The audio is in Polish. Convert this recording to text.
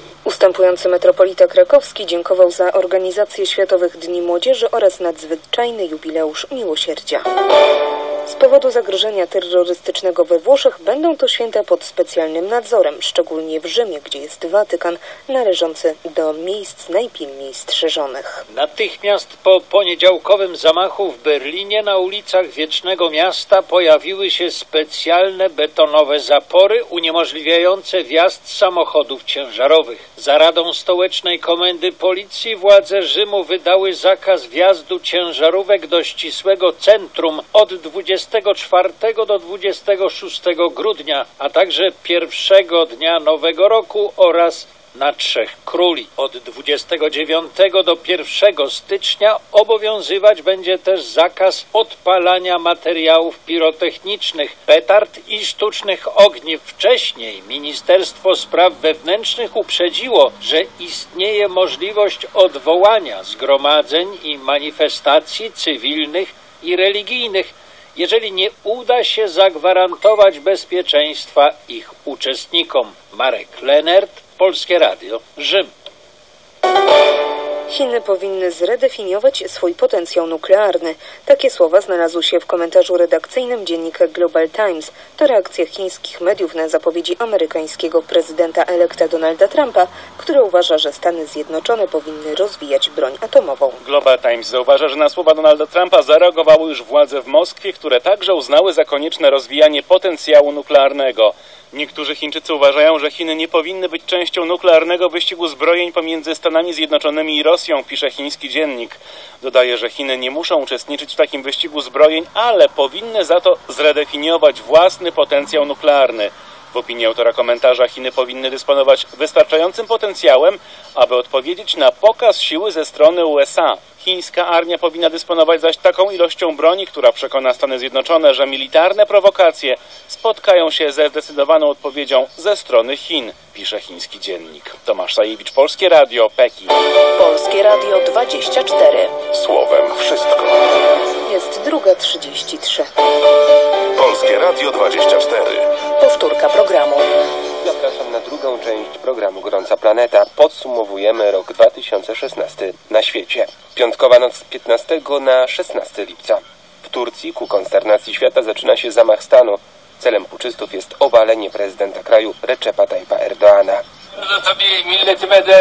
Ustępujący metropolita krakowski dziękował za organizację Światowych Dni Młodzieży oraz nadzwyczajny jubileusz miłosierdzia. Z powodu zagrożenia terrorystycznego we Włoszech będą to święta pod specjalnym nadzorem, szczególnie w Rzymie, gdzie jest Watykan, należący do miejsc najpilniej strzeżonych. Natychmiast po poniedziałkowym zamachu w Berlinie na ulicach Wiecznego Miasta pojawiły się specjalne betonowe zapory uniemożliwiające wjazd samochodów ciężarowych. Za radą stołecznej komendy policji władze Rzymu wydały zakaz wjazdu ciężarówek do ścisłego centrum od 24 do 26 grudnia, a także pierwszego dnia Nowego Roku oraz na trzech króli. Od 29 do 1 stycznia obowiązywać będzie też zakaz odpalania materiałów pirotechnicznych, petard i sztucznych ogniw. Wcześniej Ministerstwo Spraw Wewnętrznych uprzedziło, że istnieje możliwość odwołania zgromadzeń i manifestacji cywilnych i religijnych, jeżeli nie uda się zagwarantować bezpieczeństwa ich uczestnikom. Marek Lenert, Polskie Radio, Rzym. Chiny powinny zredefiniować swój potencjał nuklearny. Takie słowa znalazły się w komentarzu redakcyjnym dziennika Global Times. To reakcja chińskich mediów na zapowiedzi amerykańskiego prezydenta elekta Donalda Trumpa, który uważa, że Stany Zjednoczone powinny rozwijać broń atomową. Global Times zauważa, że na słowa Donalda Trumpa zareagowały już władze w Moskwie, które także uznały za konieczne rozwijanie potencjału nuklearnego. Niektórzy Chińczycy uważają, że Chiny nie powinny być częścią nuklearnego wyścigu zbrojeń pomiędzy Stanami Zjednoczonymi i Rosją, pisze chiński dziennik. Dodaje, że Chiny nie muszą uczestniczyć w takim wyścigu zbrojeń, ale powinny za to zredefiniować własny potencjał nuklearny. W opinii autora komentarza Chiny powinny dysponować wystarczającym potencjałem, aby odpowiedzieć na pokaz siły ze strony USA. Chińska armia powinna dysponować zaś taką ilością broni, która przekona Stany Zjednoczone, że militarne prowokacje spotkają się ze zdecydowaną odpowiedzią ze strony Chin, pisze chiński dziennik. Tomasz Sajewicz, Polskie Radio, Pekin. Polskie Radio 24. Słowem wszystko. Jest druga 33. Polskie Radio 24. Powtórka programu. Zapraszam na drugą część programu Gorąca Planeta. Podsumowujemy rok 2016 na świecie. Piątkowa noc z 15 na 16 lipca. W Turcji ku konsternacji świata zaczyna się zamach stanu. Celem puczystów jest obalenie prezydenta kraju Recepa Tayyipa